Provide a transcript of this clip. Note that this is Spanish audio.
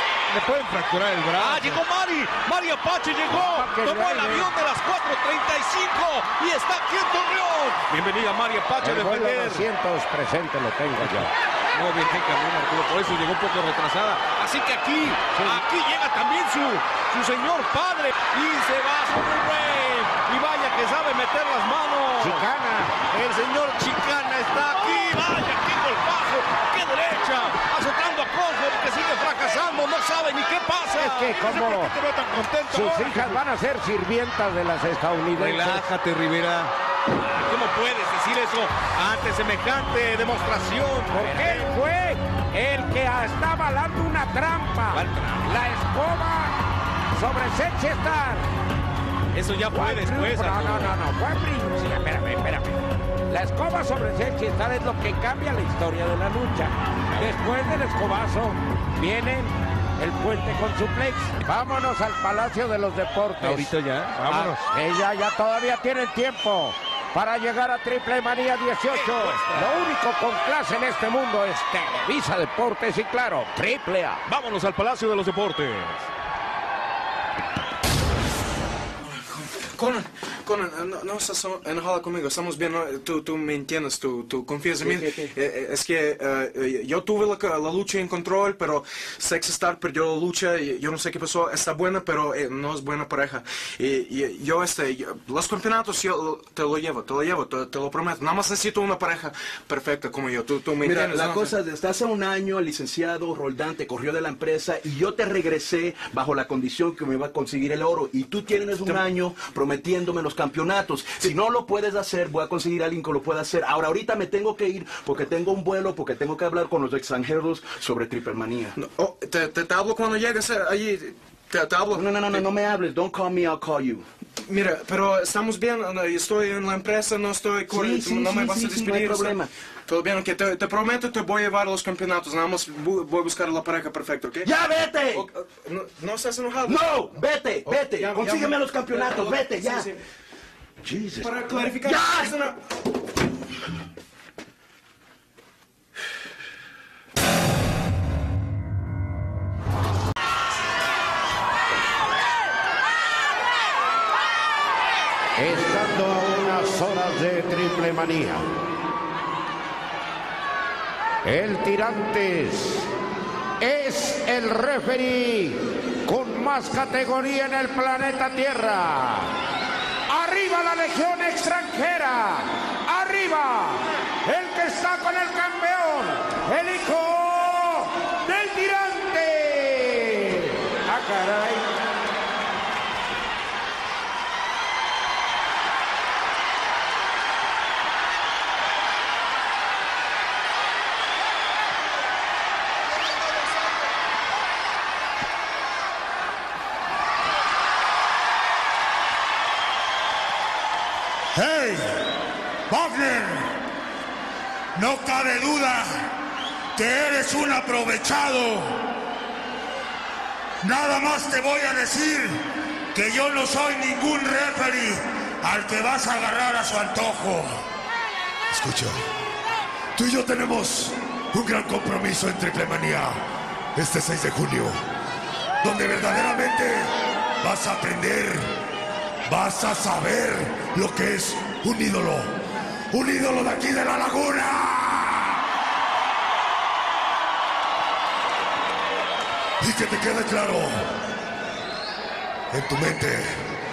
Le pueden fracturar el brazo. Ah, llegó Mari. Mari Apache llegó. que Tomó el avión de las 4.35 y está aquí en Torreón. Bienvenida Mari Apache a El vuelo defender. 200 presente lo tengo yo. No, bien Arturo, por eso llegó un poco retrasada. Así que aquí, aquí llega también su, su señor padre y se va sobre el rey. Y vaya que sabe meter las manos. Chicana. El señor Chicana está aquí. Vaya, qué golpazo, qué derecha. Azotando a Cosmo que sigue fracasando. No sabe ni qué pasa. Es que como sus ahora? hijas van a ser sirvientas de las estadounidenses. Relájate, Rivera. ¿Cómo puedes decir eso ante semejante demostración? Porque él fue el que está avalando una trampa. La escoba sobre Sexy Star. Eso ya fue ¿Cuál después. No, no, no, no. Fue. Sí, espérame, espérame. La escoba sobre Sexy Star es lo que cambia la historia de la lucha. Después del escobazo viene el puente con suplex. Vámonos al Palacio de los Deportes. Ahorita ya. Vámonos. Ah, ella ya todavía tienen tiempo para llegar a Triple Manía 18. Lo único con clase en este mundo es Televisa Deportes y claro, Triple A. Vámonos al Palacio de los Deportes. Conan, Conan, no, no estás enojada conmigo, estamos bien, ¿no? tú, tú me entiendes, tú, tú confías en mí. Sí, sí, sí. Eh, eh, es que eh, eh, yo tuve la, la lucha en control, pero Sex Star perdió la lucha, y yo no sé qué pasó, está buena, pero eh, no es buena pareja. Y, y yo, este, yo- los campeonatos yo te lo llevo, te lo llevo, te, te lo prometo. Nada más necesito una pareja perfecta como yo, tú, tú me Mira, entiendes. la ¿no? cosa, desde hace un año el licenciado Roldán te corrió de la empresa y yo te regresé bajo la condición que me iba a conseguir el oro. Y tú tienes un año prometiéndome los campeonatos. Si no lo puedes hacer, voy a conseguir a alguien que lo pueda hacer. Ahora, ahorita me tengo que ir porque tengo un vuelo, porque tengo que hablar con los extranjeros sobre tripermanía. No, oh, te, te, te hablo cuando llegues eh, allí. Te, te hablo. No, no, no, no, no me hables. Don't call me, I'll call you. Mira, pero estamos bien, no, estoy en la empresa, no estoy con, Sí, sí, no me vas a despedir. no hay problema. Todo bien, que te, te prometo, te voy a llevar a los campeonatos, nada más bu- voy a buscar la pareja perfecta, ¿ok? ¡Ya vete! O- no, no estás enojado. No, vete, vete. ya- Consígueme ya- los campeonatos, vete, ya. Sí, sí. Jesus. Para clarificar. ¡Ya! es una- Estando a unas horas de Triple Manía. El Tirantes es el referee con más categoría en el planeta Tierra. Arriba la legión extranjera. Arriba el que está con el campeón, el hijo del tirante. Ah, caray. ¡Hey! ¡Wagner! No cabe duda que eres un aprovechado. Nada más te voy a decir que yo no soy ningún referee al que vas a agarrar a su antojo. Escucha, tú y yo tenemos un gran compromiso en Triple Manía este 6 de junio, donde verdaderamente vas a aprender vas a saber lo que es un ídolo. Un ídolo de aquí de la laguna. Y que te quede claro. En tu mente,